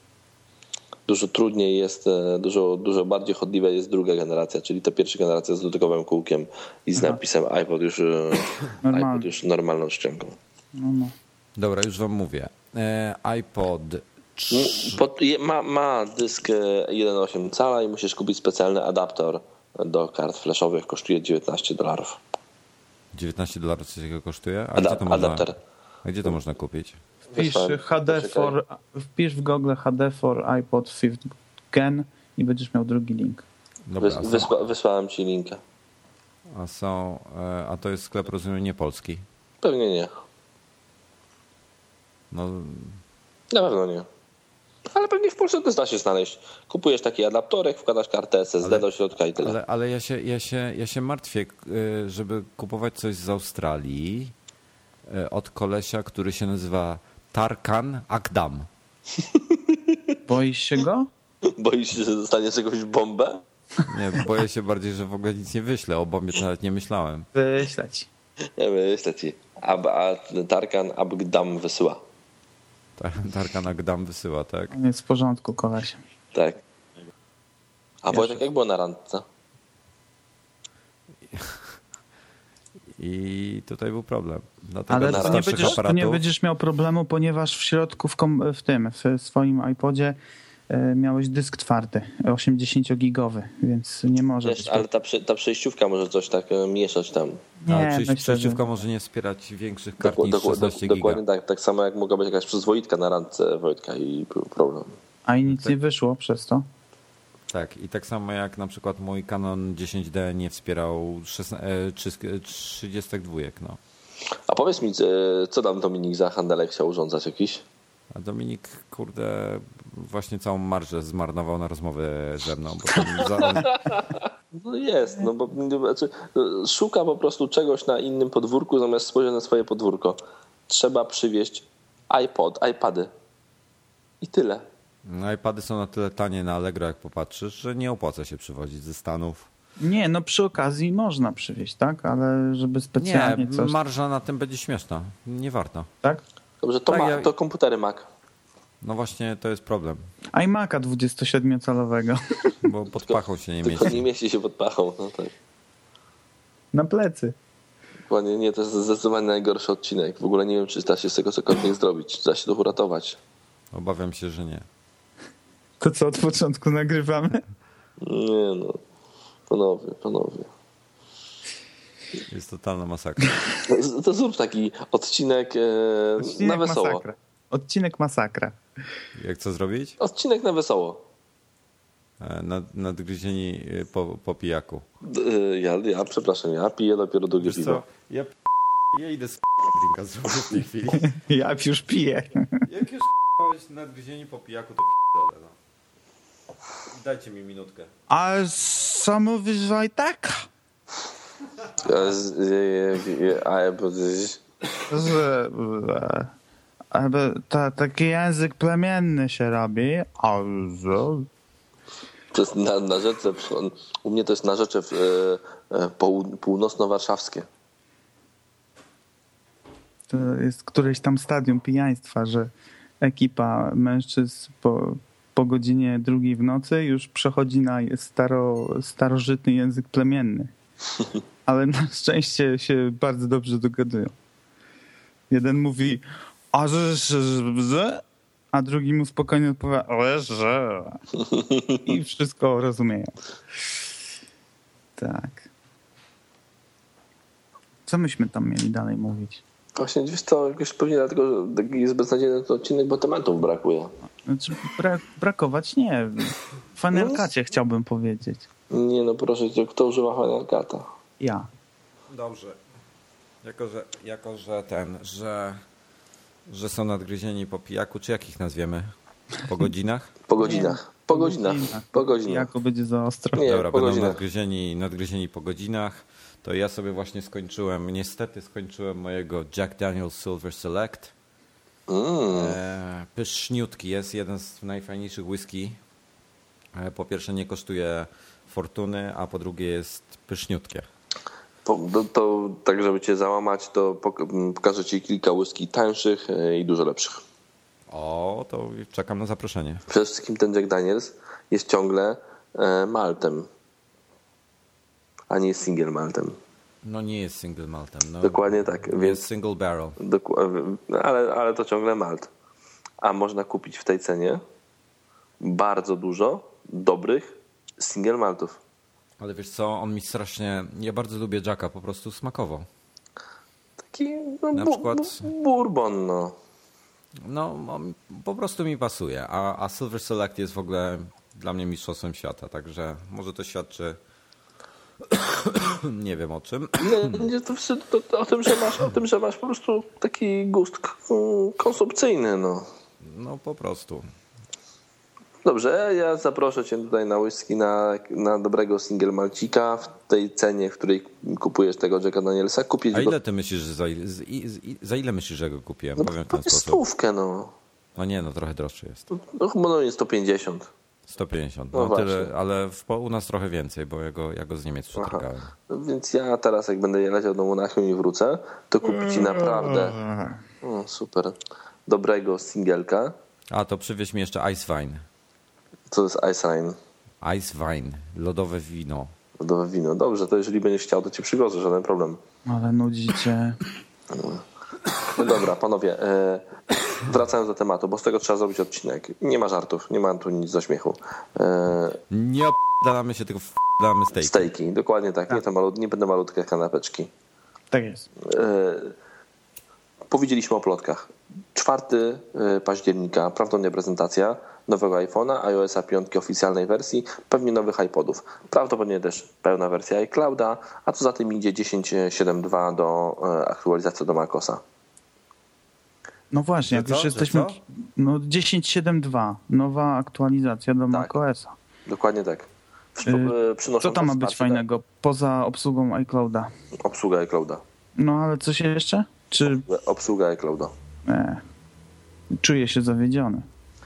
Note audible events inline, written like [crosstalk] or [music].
Dużo trudniej jest, e, dużo, dużo bardziej chodliwa jest druga generacja, czyli ta pierwsza generacja z dotykowym kółkiem i z napisem iPod już, e, Normalny. iPod już normalną szczęką. No, no. Dobra, już wam mówię. E, iPod 3. Pod, je, ma, ma dysk e, 1,8 cala i musisz kupić specjalny adapter do kart flashowych, kosztuje 19 dolarów. 19 dolarów coś takiego kosztuje? A gdzie to można, adapter. A gdzie to można kupić? Wpisz Wysłałem. HD Poczekaj. for, wpisz w Google HD for iPod 5th Gen i będziesz miał drugi link. Dobra, Wys, a, są, wysła, wysłałem ci linkę. a, są, e, a to jest sklep, rozumiem, nie polski. Pewnie nie. No, Na pewno nie. Ale pewnie w Polsce też da się znaleźć. Kupujesz taki adaptorek, wkładasz kartę SSD Ale- do środka i tyle. Ale, ale ja, się, ja, się, ja się martwię, k- y, żeby kupować coś z Australii y, od kolesia, który się nazywa Tarkan Akdam. Boisz się go? [laughs] Boisz się, że dostaniesz jakąś bombę? Nie, boję się bardziej, że w ogóle nic nie wyślę, o bombie to nawet nie myślałem. Wyślę ci. Nie myślę ci. Ab, a Tarkan Abgdam wysyła. Tar- Tarkan Akdam wysyła, tak? On jest w porządku, koleś. Tak. A Wojtek, jak było na randce? I tutaj był problem. Dlatego Ale dla tu nie, starszych będziesz, tu nie aparatów- będziesz miał problemu, ponieważ w środku, w, kom, w tym, w swoim iPodzie e, miałeś dysk twardy, 80-gigowy, więc nie może Wiesz, być. ale ta, przy, ta przejściówka może coś tak e, mieszać tam. Ale Nie, przejść- myślę, przejściówka że- No, może nie wspierać większych kart Dokła- niż dokła- 16 giga. dokładnie tak, tak samo jak mogła być jakaś przyzwoitka na randce Wojtka i był problem. A i nic nie wyszło przez to. Tak, i tak samo jak na przykład mój Canon 10D nie wspierał 16, e, trzysk- e, 32, no. A powiedz mi, e, co tam Dominik za handelek chciał urządzać jakiś? A Dominik, kurde, właśnie całą marżę zmarnował na rozmowę ze mną, bo tam za, No jest, no bo znaczy, e, szuka po prostu czegoś na innym podwórku zamiast spojrzeć na swoje podwórko. Trzeba przywieźć iPod, iPady. I tyle. no, iPady są na tyle tanie na Allegro, jak popatrzysz, że nie opłaca się przywozić ze Stanów. Nie, no przy okazji można przywieźć, tak? Ale żeby Nie, specjalnie coś, marża na tym będzie śmieszna, nie warto. tak? Dobrze, to, Tak, ma, ja- to komputery Mac. No właśnie, to jest problem, iMac'a 27-calowego bo pod pachą się nie Tylko mieści. nie mieści się pod pachą. No tak. [laughs] na plecy. Dokładnie, nie, to jest zdecydowanie najgorszy odcinek. W ogóle nie wiem, czy da się z tego cokolwiek zrobić, czy da się to uratować. Obawiam się, że nie. To co od początku nagrywamy? Nie no, panowie, panowie. Jest totalna masakra. No, To- To zrób taki odcinek, e, na Odcinek wesoło. masakra. Odcinek masakra. Jak co zrobić? Odcinek na wesoło. E, Nad, nadgryzieni e, po, po pijaku. D- e, Ja, ja przepraszam, ja piję dopiero drugie Wiesz piwo. co, ja, p- ja idę z drinka zrobię w tej chwili. Ja już piję. Jak już p***ałeś nadgryzieni po pijaku, to p***dolę, no. Dajcie mi minutkę. A co mówisz, Wojtek? E, z- e, e, A ja bo- z- że aby ta, taki język plemienny się robi, a że- to jest na, na rzece, przy- u mnie to jest na rzece w, e, e, połu- północno-warszawskie. to jest któreś tam stadium pijaństwa, że ekipa mężczyzn po, po godzinie drugiej w nocy już przechodzi na staro, starożytny język plemienny. Ale na szczęście się bardzo dobrze dogadują. Jeden mówi a że, że, że, że a drugi mu spokojnie odpowiada ale że i wszystko rozumieją. Tak. Co myśmy tam mieli dalej mówić? Właśnie wiesz co, jakoś pewnie dlatego że taki jest beznadziejny ten odcinek, bo tematów brakuje. Znaczy, bra- brakować nie. No. Final Cutie chciałbym powiedzieć. Nie no proszę cię, kto używa Hanelkata? Ja. Dobrze. Jako, że, jako, że ten, że, że są nadgryzieni po pijaku, czy jak ich nazwiemy? Po godzinach? Po godzinach. Po godzinach. Po godzinach. Jako będzie za ostro. [laughs] Nie, Dobra, po będą godzinach. nadgryzieni, nadgryzieni po godzinach. To ja sobie właśnie skończyłem, niestety skończyłem mojego Jack Daniel Silver Select. Mm. E, pyszniutki jest, jeden z najfajniejszych whisky. E, po pierwsze nie kosztuje fortuny, a po drugie jest pyszniutkie. Po, to, to tak, żeby cię załamać, to pok- m, pokażę ci kilka whisky tańszych e, i dużo lepszych. O, to czekam na zaproszenie. Przede wszystkim ten Jack Daniels jest ciągle e, maltem, a nie jest single maltem. No nie jest single maltem. No, Dokładnie tak, Jest więc single barrel. doku- e, ale, ale to ciągle malt. A można kupić w tej cenie bardzo dużo dobrych single maltów. Ale wiesz co, on mi strasznie... Ja bardzo lubię Jacka, po prostu smakowo. Taki no, Na bu- przykład- bu- bourbon, no. No, on po prostu mi pasuje. A, a Silver Select jest w ogóle dla mnie mistrzostwem świata, także może to świadczy... [coughs] nie wiem o czym. [coughs] Nie, nie, to, wszy- to, to o, tym, że masz, o tym, że masz po prostu taki gust k- konsumpcyjny, no. No po prostu. Dobrze, ja zaproszę Cię tutaj na whisky, na, na dobrego single malcika w tej cenie, w której kupujesz tego Jacka Danielsa. Kupić A go ile ty myślisz, że za, ile- z, i- z, i- za ile myślisz, że go kupiłem? no, Powiem w ten powiedz sposób. stówkę, no. No nie, no trochę droższy jest. No chyba no jest 150. 150, No no, tyle, właśnie. ale w, po- u nas trochę więcej, bo ja go, ja go z Niemiec przetargałem. No Więc ja teraz, jak będę leciał do Monachium i wrócę, to kupię Ci naprawdę o, super dobrego singielka. A to przywieź mi jeszcze Ice Wine. Co to jest Ice Wine? Ice Wine, lodowe wino. Lodowe wino. Dobrze, to jeżeli będziesz chciał, to Ci przywiozę, żaden problem. Ale nudzi cię. No dobra, panowie, e, wracając do tematu, bo z tego trzeba zrobić odcinek. Nie ma żartów, nie ma tu nic do śmiechu. E, Nie opdalamy się, tylko wdalamy steak. Stejki, dokładnie tak. Nie, to malut, nie będą malutkie kanapeczki. Tak jest. E, Powiedzieliśmy o plotkach. 4 e, października, prawdopodobnie prezentacja nowego iPhone'a, iOS-a 5 oficjalnej wersji, pewnie nowych iPodów. Prawdopodobnie też pełna wersja iClouda, a co za tym idzie 10.7.2 do e, aktualizacji do MacOSa. No właśnie, jak Że już co? Że jesteśmy... co? No 10.7.2, nowa aktualizacja do Tak. macOSa. Dokładnie tak. Przy- przynoszą Y, Co tam ma też być tak. wsparcie do- fajnego poza obsługą iClouda? Obsługa iClouda. No ale coś jeszcze? Czy Obsługa iClouda. e, czuję się zawiedziony?